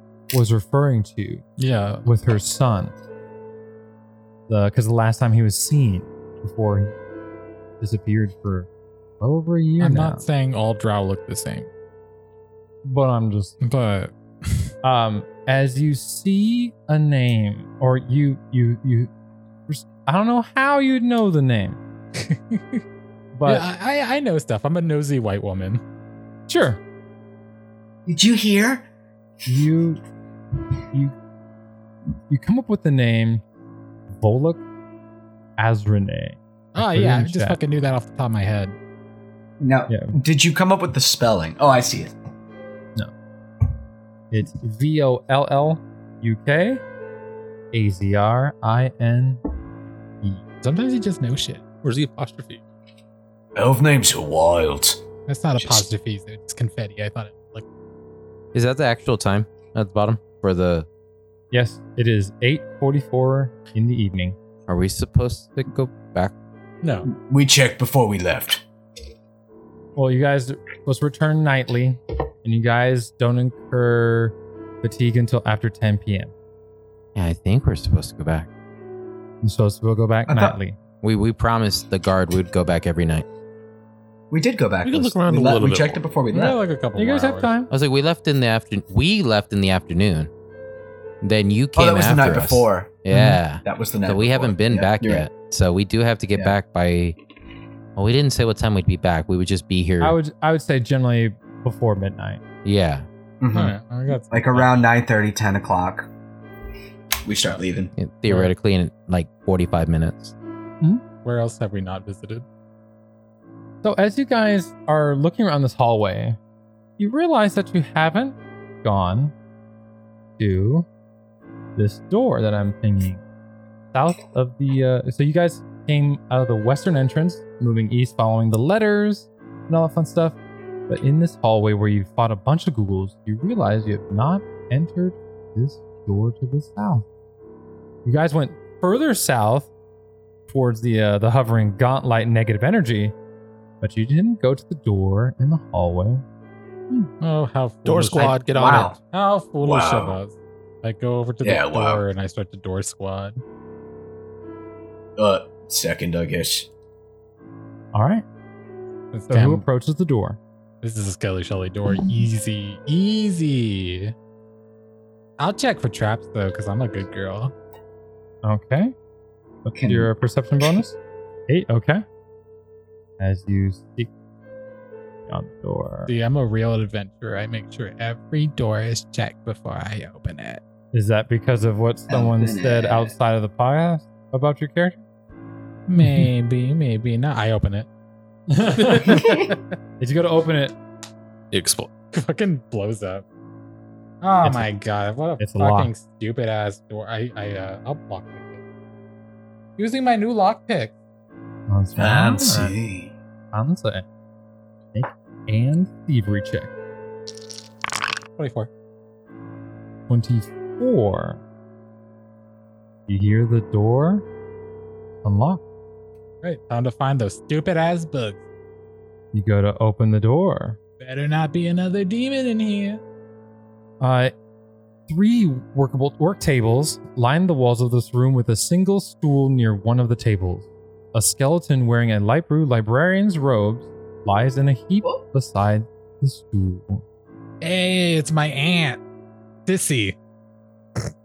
was referring to Yeah. with her son. The because the last time he was seen before he disappeared for well over a year I'm now. not saying all drow look the same, but I'm just but um as you see a name or you you you I don't know how you'd know the name. but Yeah, I, I- I know stuff. I'm a nosy white woman. sure. Did you hear? you you you come up with the name Volok Azrene. Oh put it yeah, in I just chat. fucking knew that off the top of my head. No. Yeah. Did you come up with the spelling? Oh, I see it. It's V O L L U K A Z R I N. Sometimes you just know shit. Where's the apostrophe? Elf names are wild. That's not Just- apostrophes. It's confetti. I thought it was like Is that the actual time at the bottom for the? Yes, it is 8:44 in the evening. Are we supposed to go back? no. We checked before we left. Well, you guys let's return nightly, and you guys don't incur fatigue until after 10 p.m. Yeah, I think we're supposed to go back. And so we'll go back I thought- nightly. We we promised the guard we'd go back every night. We did go back. We can first. look around we a le- little We bit checked more. it before we We got left. like a couple. you guys more have hours. time. I was like, we left in the afternoon. We left in the afternoon. Then you came oh, that was the after night us. before. Yeah. That was the night. So we before. haven't been Yeah, back you're yet. So we do have to get Yeah. back by. Well, we didn't say what time we'd be back. We would just be here. I would I would say generally before midnight. yeah. right. Mhm. All right, I got Like around 9.30, 10 o'clock, we start leaving. Theoretically, in like 45 minutes. Where else have we not visited? So as you guys are looking around this hallway, you realize that you haven't gone to this door that I'm pinging south of the. Uh, so you guys came out of the western entrance, moving east, following the letters and all that fun stuff. But in this hallway where you fought a bunch of Googles, you realize you have not entered this door to the south. You guys went further south towards the uh, the hovering gauntlet negative energy. But you didn't go to the door in the hallway. Oh, how foolish. Door squad, get on wow. it. How foolish of Wow. us. I go over to the Yeah, door wow. and I start the door squad. Uh, second, I guess. All right. This, So who damn, approaches the door? this is a Skelly Shelly door. Easy. Easy. I'll check for traps though, because I'm a good girl. Okay. What's Can- your perception bonus? Eight. Okay. As you seek on the door, See, I'm a real adventurer. I make sure every door is checked before I open it. is that because of what someone Open said it. outside of the podcast about your character? Maybe, maybe not. I open it. Did you go to open it? Explode. fucking blows up. Oh It's a- my god, what a it's a fucking lock. stupid ass door. I I uh, I'll lock it. Using my new lock pick. Fancy. Fancy. Make and thievery check. 24. 24. You hear the door unlock. Great. Time to find those stupid ass bugs. You go to open the door. Better not be another demon in here. Uh, three workable work tables line the walls of this room with a single stool near one of the tables. A skeleton wearing a light blue librarian's robes lies in a heap beside the stool. Hey, it's my aunt. Sissy.